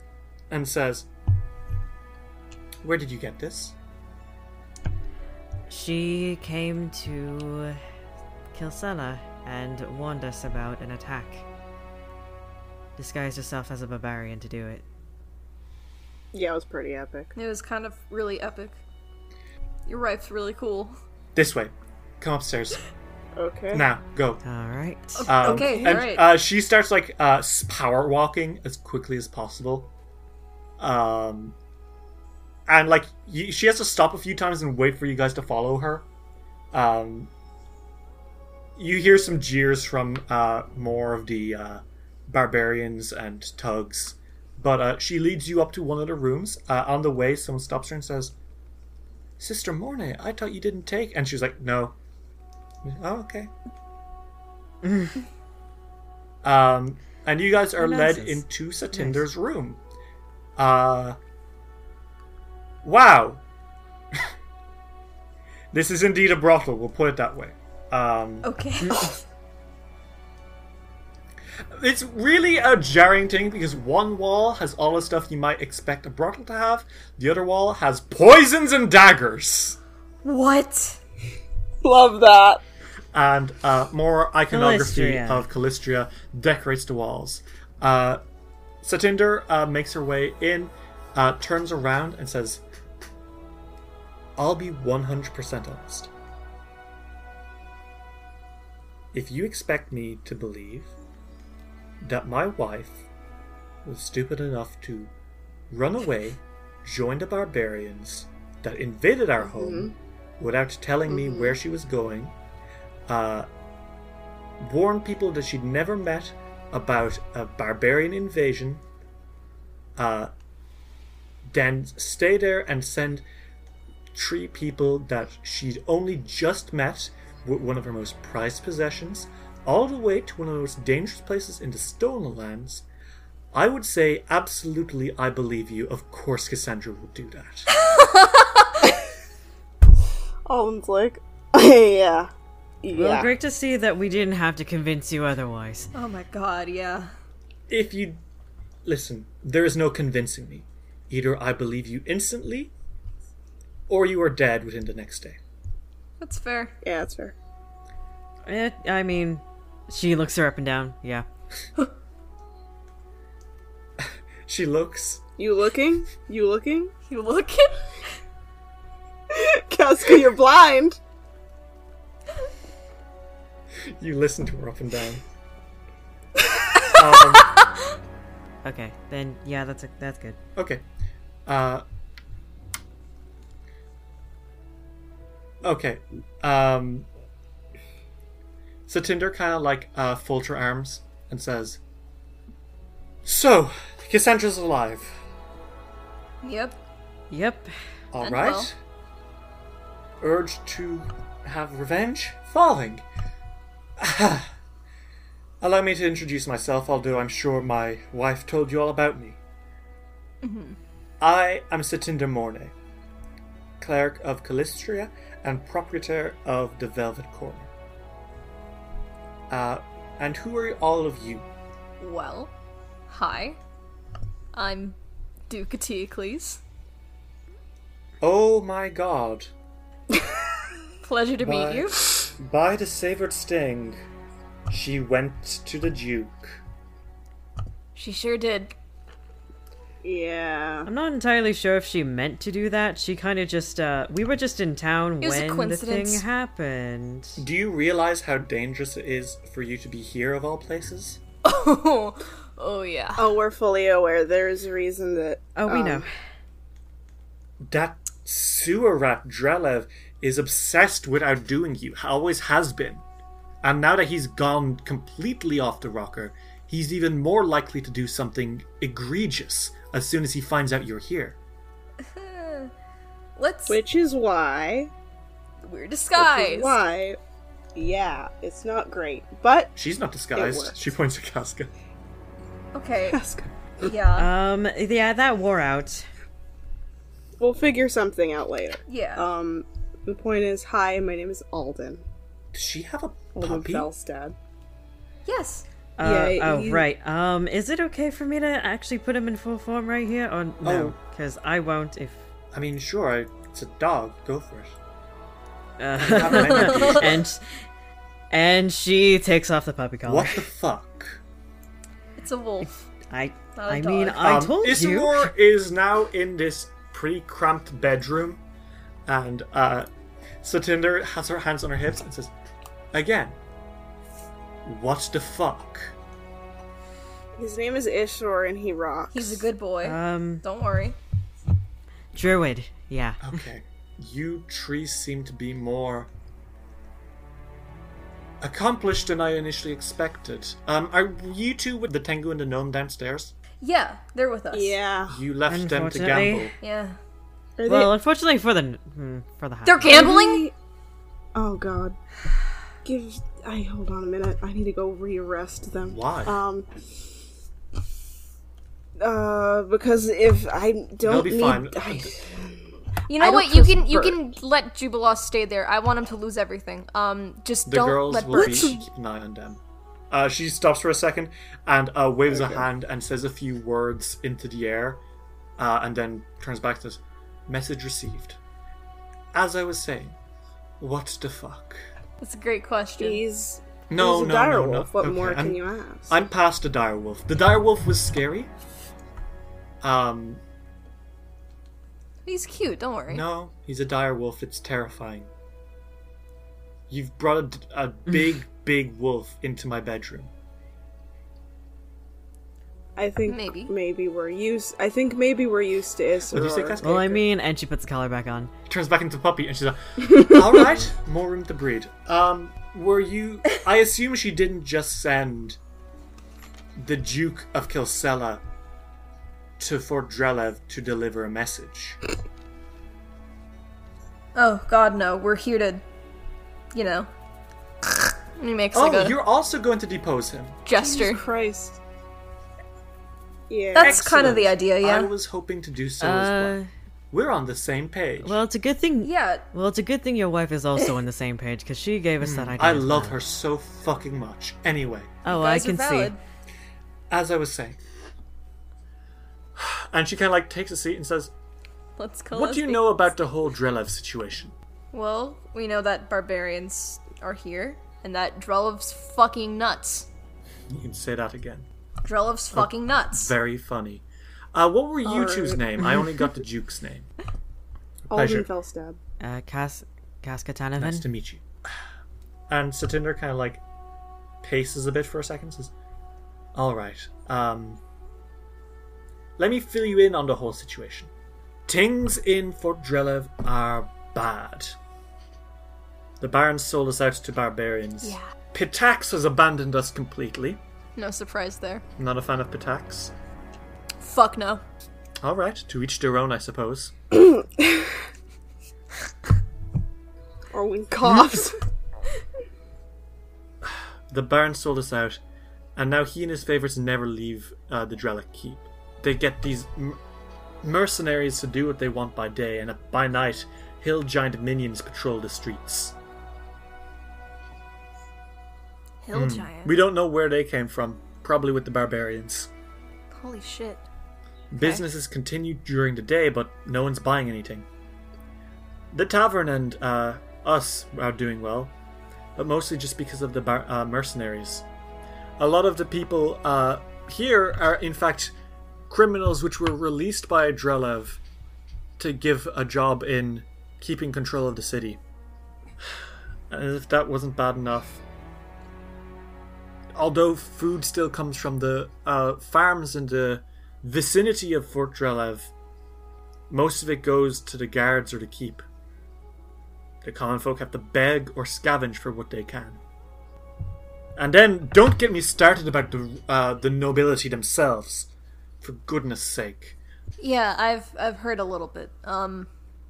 and says, Where did you get this? She came to Kilsella and warned us about an attack. Disguised herself as a barbarian to do it. Yeah, it was pretty epic. It was kind of really epic. Your wife's really cool. This way. Come upstairs. Okay. Now, go. All right. Um, okay, and, alright. Uh, she starts like uh, s- power walking as quickly as possible. Um, and like y- she has to stop a few times and wait for you guys to follow her. Um, you hear some jeers from uh, more of the uh, barbarians and tugs, but uh, she leads you up to one of the rooms. Uh, on the way, someone stops her and says, "Sister Mornay, I thought you didn't take." And she's like, "No." Oh, okay. Um, and you guys are led nonsense. into Satinder's room. Uh, wow. this is indeed a brothel, we'll put it that way. Um, Okay. It's really a jarring thing because one wall has all the stuff you might expect a brothel to have, the other wall has poisons and daggers. what? Love that. and uh, more iconography Calistria. of Callistria decorates the walls. Uh, Satinder uh, makes her way in, uh, turns around, and says, I'll be 100% honest. If you expect me to believe that my wife was stupid enough to run away, join the barbarians that invaded our home without telling me where she was going, uh, warn people that she'd never met about a barbarian invasion, uh, then stay there and send three people that she'd only just met with one of her most prized possessions all the way to one of the most dangerous places in the Stolen Lands. I would say absolutely I believe you. Of course Cassandra would do that. Alden's like, yeah, Well, yeah. great to see that we didn't have to convince you otherwise. Oh my god, yeah. if you listen, there is no convincing me. Either I believe you instantly, or you are dead within the next day. That's fair. Yeah, that's fair. Eh, I mean, she looks her up and down. Yeah. She looks. You looking? You looking? You look. Casca, you're blind. You listen to her up and down. Okay. Then yeah, that's a, that's good. Okay. Uh. Okay. Um. So Tinder kind of like uh, folds her arms and says, "So, Cassandra's alive. yep. Yep. All And right. well. Urge to have revenge? Falling. Allow me to introduce myself, although I'm sure my wife told you all about me. Mm-hmm. I am Satinder Mornay, cleric of Callistria and proprietor of the Velvet Corner. Uh, and who are all of you? Well, hi. I'm Duke Eteocles. Oh my god. Pleasure to meet you. By the savored sting, she went to the Duke. She sure did. Yeah. I'm not entirely sure if she meant to do that. She kind of just uh we were just in town It was a when the thing coincidence. happened. Do you realize how dangerous it is for you to be here of all places? Oh, oh yeah. Oh, we're fully aware. There's a reason that. Oh, we um, know. That sewer rat Drelev is obsessed with outdoing you, always has been. And now that he's gone completely off the rocker, he's even more likely to do something egregious as soon as he finds out you're here. Let's. Which is why. We're which disguised. is why. Yeah, it's not great, but She's not It disguised. works. She points at Casca. Okay. Casca. Uh, Yeah. Um yeah, that wore out. We'll figure something out later. Yeah. Um, the point is, hi, my name is Alden. Does she have a Alden puppy? Felstad. yes. Uh, Yeah, oh you- right. Um, is it okay for me to actually put him in full form right here, or Oh. no? Because I won't if. I mean, sure, I, it's a dog. Go for it. have an Uh, idea. and and she takes off the puppy collar. What the fuck? It's a wolf. I Not a I mean dog. I Um, told you. Isamore is now in this pretty cramped bedroom, and uh, Satinder has her hands on her hips and says, "Again, what the fuck?" His name is Ishor, and he rocks. He's a good boy. Um, Don't worry. druid. Yeah. Okay, you trees seem to be more accomplished than I initially expected. Um, are you two with the Tengu and the gnome downstairs? Yeah, they're with us. Yeah. You left them to Unfortunately. gamble. Yeah. Are they- Well, unfortunately for the hmm, for the house. They're gambling? Oh god. Give I hold on a minute. I need to go re-arrest them. Why? Um uh because if I don't They'll be need fine. I, You I know don't what? You can you prefer- can let Jubiloss stay there. I want him to lose everything. Um, just The don't girls let will be Birch. keep an eye on them. Uh, she stops for a second and uh, waves a hand and says a few words into the air, uh, and then turns back to us. Message received. As I was saying, what the fuck? That's a great question. he's No, he's a no, dire no, no. wolf. What Okay, more I'm- can you ask? I'm past the dire wolf. The dire wolf was scary. Um, He's cute. Don't worry. no, he's a dire wolf. It's terrifying. You've brought a, a big, big wolf into my bedroom. I think Maybe. maybe we're used I think maybe we're used to Isor. Would you say that's Well, I mean, and she puts the collar back on. turns back into a puppy and she's like, "All right, more room to breed." Um, were you? I assume she didn't just send the Duke of Kilsella to Fort Drelev to deliver a message. Oh God, no. We're here to, you know. And He makes like oh, a you're also going to depose him. gesture. Christ. Yeah. That's kind of the idea. Yeah. I was hoping to do so as Uh, well. We're on the same page. well, it's a good thing. yeah. Well, it's a good thing your wife is also on the same page because she gave us that idea. Hmm. I as love well. her so fucking much. Anyway, Oh, I guys are can see. valid. as I was saying, and she kind of like takes a seat and says, Let's call. "What do you know about the whole Drelev situation?" Well, we know that barbarians are here, and that Drelev's fucking nuts. You can say that again. Drelev's Oh, fucking nuts. Very funny. Uh, what were you two's Alright. name? I only got the Duke's name. pleasure. Alden Felstab. Uh, Cas Nice Cascatanovan. to meet you. And Satinder kind of like paces a bit for a second. Says, "All right, um, let me fill you in on the whole situation. Things in Fort Drelev are bad. The Baron sold us out to barbarians. Yeah. Pitax has abandoned us completely. No surprise there. Not a fan of Pitax. Fuck no. All right, to each their own, I suppose." Orwin coughs. The Baron sold us out, and now he and his favorites never leave uh, the Drellic Keep. They get these m- mercenaries to do what they want by day, and by night, hill giant minions patrol the streets. Hill giant. Hmm. We don't know where they came from, probably with the barbarians. Holy shit. Businesses continue during the day, but no one's buying anything. The tavern and uh, us are doing well, but mostly just because of the bar- uh, mercenaries. A lot of the people uh, here are, in fact, criminals which were released by Drelev to give a job in keeping control of the city. And if that wasn't bad enough, although food still comes from the uh, farms in the vicinity of Fort Drelev, most of it goes to the guards or the keep. The common folk have to beg or scavenge for what they can. And then don't get me started about the uh, the nobility themselves. For goodness sake. Yeah, I've I've heard a little bit. Um,